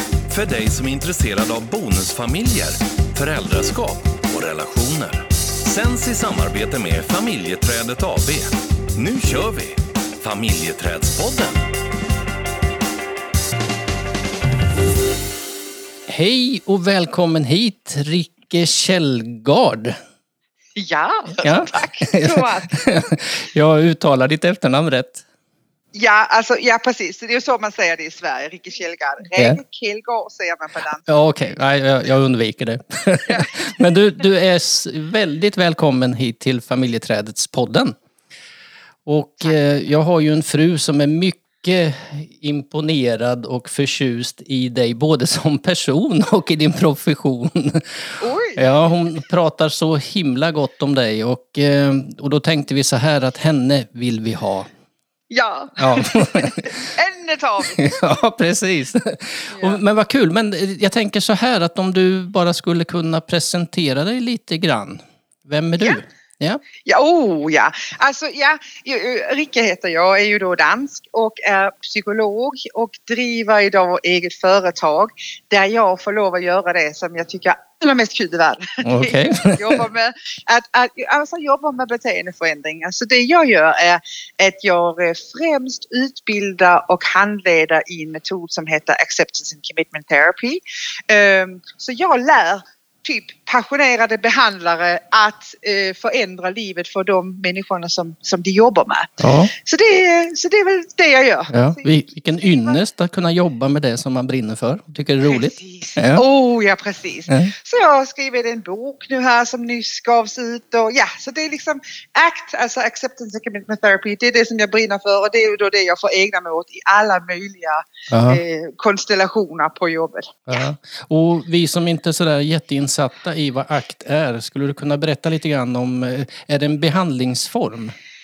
För dig som är intresserad av bonusfamiljer, föräldraskap och relationer. Sänds i samarbete med Familjeträdet AB. Nu kör vi! Familjeträdspodden. Hej och välkommen hit, Ricke Källgard. Ja, Ja. tack Thomas. Jag uttalar ditt efternamn rätt. Ja, alltså, ja, precis. Det är så man säger det i Sverige, Rikke Kjellgard. Reke Kjellgård säger man på danska. Ja, okej. Nej, jag, jag undviker det. Men du, du är väldigt välkommen hit till Familjeträdets podden. Och eh, jag har ju en fru som är mycket imponerad och förtjust i dig, både som person och i din profession. Oj! Ja, hon pratar så himla gott om dig och, eh, och då tänkte vi så här att henne vill vi ha. Ja, Ja, henne tar vi. ja precis. Och, men vad kul, men jag tänker så här att om du bara skulle kunna presentera dig lite grann. Vem är du? Ja. Ja. Ja, oh ja. Alltså ja, Rikke heter jag, är ju då dansk och är psykolog och driver idag eget företag där jag får lov att göra det som jag tycker är allra mest kul i världen. Okej. att jobba med, att, att, alltså jobba med beteendeförändring. Alltså det jag gör är att jag främst utbildar och handleder i en metod som heter Acceptance and Commitment Therapy. Ehm, Så jag lär typ passionerade behandlare att eh, förändra livet för de människorna som, som de jobbar med. Ja. Så det, är- så det är väl det jag gör. Ja. Vi- Vilken ynnest att kunna jobba med det som man brinner för. Tycker det är roligt. Precis. Ja. Oh ja, precis. Ja. Så jag har skrivit en bok nu här som nyss gavs ut och ja, så det är liksom ACT, alltså Acceptance and Commitment Therapy, det är det som jag brinner för och det är ju då det jag får ägna mig åt i alla möjliga eh, konstellationer på jobbet. Ja. Och vi som inte är sådär jätteinsatta i vad ACT är, skulle du kunna berätta lite grann om, eh, är det en behandlingsform?